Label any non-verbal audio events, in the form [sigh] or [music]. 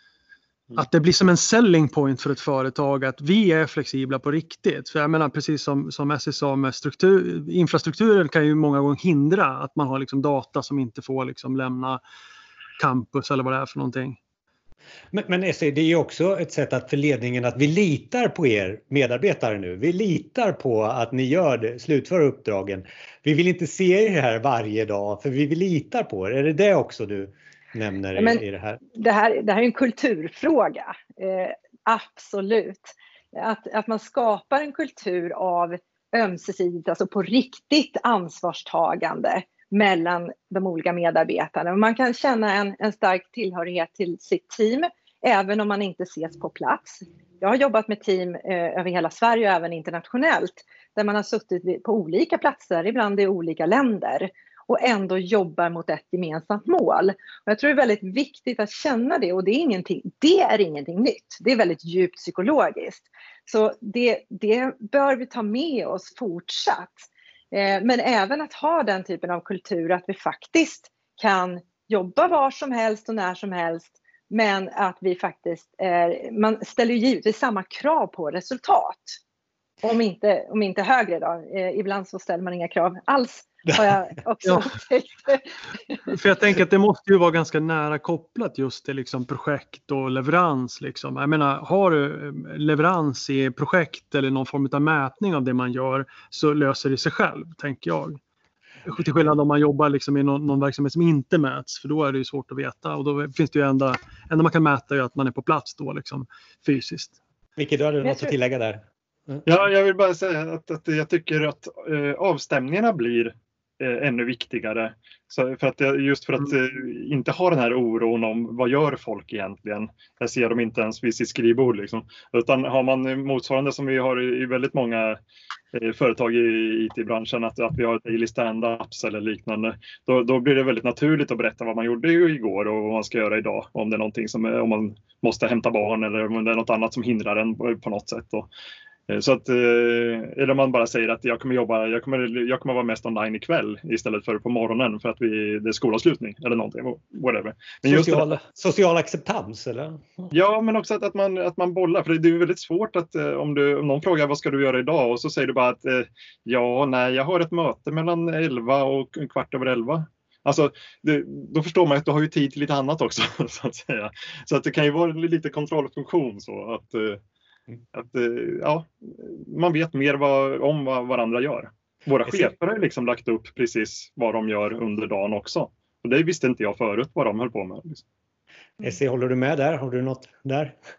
Mm. Att det blir som en selling point för ett företag att vi är flexibla på riktigt. För jag menar precis som, som Essie sa med struktur, infrastrukturen kan ju många gånger hindra att man har liksom data som inte får liksom lämna campus eller vad det är för någonting. Men, men Essie, det är ju också ett sätt att för ledningen att vi litar på er medarbetare nu. Vi litar på att ni gör det, slutför uppdragen. Vi vill inte se er här varje dag för vi litar på er. Är det det också du nämner Men i det här? Det här, det här är en kulturfråga, eh, absolut. Att, att man skapar en kultur av ömsesidigt, alltså på riktigt ansvarstagande mellan de olika medarbetarna. Man kan känna en, en stark tillhörighet till sitt team även om man inte ses på plats. Jag har jobbat med team eh, över hela Sverige och även internationellt där man har suttit på olika platser, ibland i olika länder och ändå jobbar mot ett gemensamt mål. Och jag tror det är väldigt viktigt att känna det och det är ingenting, det är ingenting nytt. Det är väldigt djupt psykologiskt. Så det, det bör vi ta med oss fortsatt. Eh, men även att ha den typen av kultur att vi faktiskt kan jobba var som helst och när som helst men att vi faktiskt, är... man ställer ju givetvis samma krav på resultat. Om inte, om inte högre då. Eh, ibland så ställer man inga krav alls har jag [laughs] också ja. upptäckt. [laughs] För jag tänker att det måste ju vara ganska nära kopplat just till liksom projekt och leverans. Liksom. Jag menar, har du eh, leverans i projekt eller någon form av mätning av det man gör så löser det sig själv, tänker jag. Till skillnad om man jobbar liksom i någon, någon, verksamhet som inte mäts, för då är det ju svårt att veta. Och då finns det ju enda, enda man kan mäta är att man är på plats då liksom, fysiskt. Micke, du hade något att tillägga där? Mm. Ja, jag vill bara säga att, att jag tycker att eh, avstämningarna blir eh, ännu viktigare. Så för att, just för att mm. eh, inte ha den här oron om vad gör folk egentligen? Jag ser dem inte ens vid sitt skrivbord. Liksom. Utan har man motsvarande som vi har i, i väldigt många eh, företag i IT-branschen, att, att vi har daily stand-ups eller liknande, då, då blir det väldigt naturligt att berätta vad man gjorde igår och vad man ska göra idag. Om det är någonting som, om man måste hämta barn eller om det är något annat som hindrar en på något sätt. Och, Eh, så att, eh, eller man bara säger att jag kommer jobba, jag kommer, jag kommer vara mest online ikväll istället för på morgonen för att vi, det är skolavslutning eller någonting. Whatever. Men social, att, social acceptans eller? Ja, men också att, att, man, att man bollar. För det är väldigt svårt att eh, om, du, om någon frågar vad ska du göra idag och så säger du bara att ja, nej, jag har ett möte mellan 11 och kvart över 11. Alltså, det, då förstår man att du har ju tid till lite annat också. [laughs] Så att säga. Så att det kan ju vara lite kontrollfunktion så att. Att, eh, ja, man vet mer vad, om vad varandra gör. Våra chefer har liksom lagt upp precis vad de gör under dagen också. Och det visste inte jag förut vad de höll på med. Liksom. Essie, håller du med där? Har du något där?